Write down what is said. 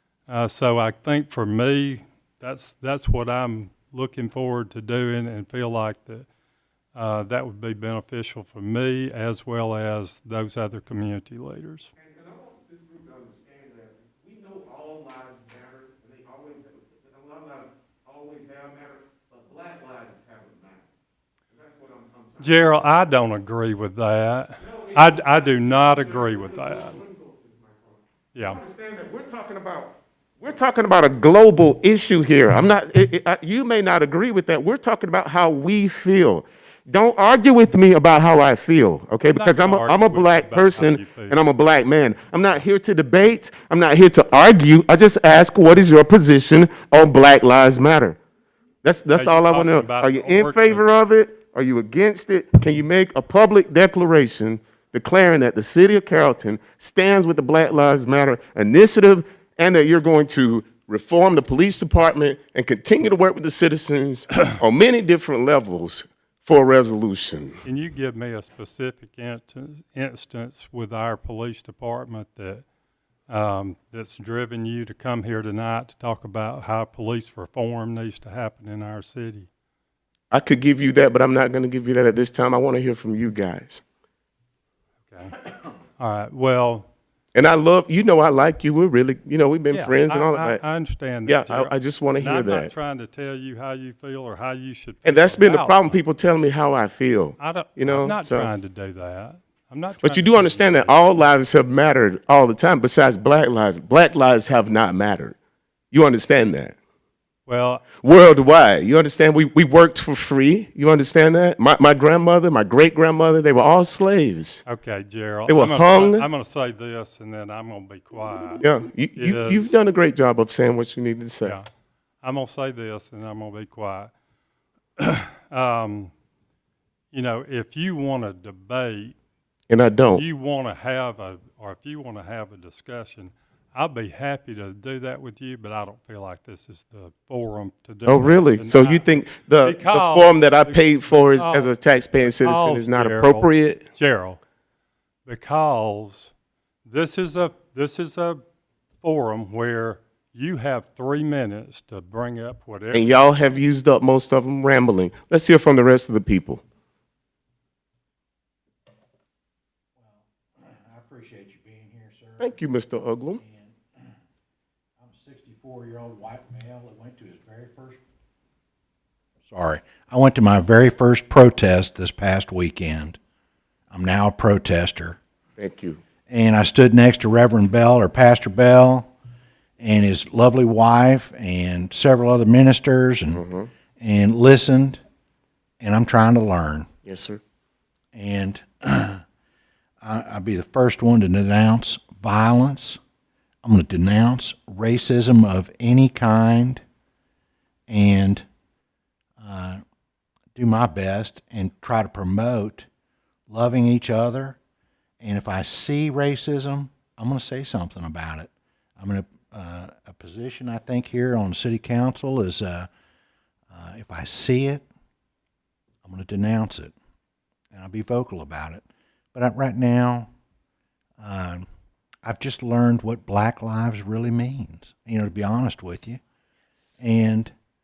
Uh, so I think for me, that's, that's what I'm looking forward to doing and feel like that, uh, that would be beneficial for me as well as those other community leaders. And, and I want this group to understand that we know all lives matter, and they always, and a lot of lives always have mattered, but black lives haven't mattered. And that's what I'm, I'm trying. Gerald, I don't agree with that. I, I do not agree with that. Yeah. Understand that we're talking about, we're talking about a global issue here. I'm not, it, it, I, you may not agree with that. We're talking about how we feel. Don't argue with me about how I feel, okay? Because I'm a, gonna I'm argue a with you black about how person you feel. and I'm a black man. I'm not here to debate. I'm not here to argue. I just ask, what is your position on Black Lives Matter? That's, that's Are you all I want to talking know. about Are you a in working- favor of it? Are you against it? Can you make a public declaration declaring that the city of Carrollton stands with the Black Lives Matter initiative and that you're going to reform the police department and continue to work with the citizens on many different levels for a resolution? Can you give me a specific instance, instance with our police department that, um, that's driven you to come here tonight to talk about how police reform needs to happen in our city? I could give you that, but I'm not going to give you that at this time. I want to hear from you guys. Okay. All right, well, And I love, you know, I like you. We're really, you know, we've been yeah, friends and I- all I- that. I understand yeah, that. Gerald. I, I just want to And hear I'm not that. trying to tell you how you feel or how you should. feel And that's been the about problem. it. People telling me how I feel. I don't, you know, I'm not so- trying to do that. I'm not. But trying to you do do understand that all lives have mattered all the time, besides black lives. Black lives have not mattered. You understand that? Well, Worldwide. You understand we, we worked for free. You understand that? My, my grandmother, my great grandmother, they were all slaves. okay, Gerald. They were I'm gonna- hung. I'm going to say this and then I'm going to be quiet. Yeah. You, you, Yes. you've done a great job of saying what you needed to say. Yeah. I'm gonna say this and I'm gonna be quiet. um, you know, if you want to debate, And I don't. you want to have a, or if you want to have a discussion, I'd be happy to do that with you, but I don't feel like this is the forum to do. oh, that really? So you tonight. think the, Because- the form that I paid for is, because- as a taxpaying citizen Because, is not Gerald- appropriate? Gerald, because this is a, this is a forum where you have three minutes to bring up whatever. And y'all have used up most of them rambling. Let's hear from the rest of the people. I appreciate you being here, sir. Thank you, Mr. Uglum. And I'm a sixty-four-year-old white male that went to his very first, sorry, I went to my very first protest this past weekend. I'm now a protester. Thank you. And I stood next to Reverend Bell or Pastor Bell and his lovely wife and several other ministers and, and listened. And I'm trying to learn. Yes, sir. and I, I'll be the first one to denounce violence. I'm going to denounce racism of any kind, and uh, do my best and try to promote loving each other. And if I see racism, I'm going to say something about it. I'm in a, uh, a position I think here on city council is uh, uh, if I see it, I'm going to denounce it and I'll be vocal about it. But I, right now, um, I've just learned what Black Lives really means. You know, to be honest with you, and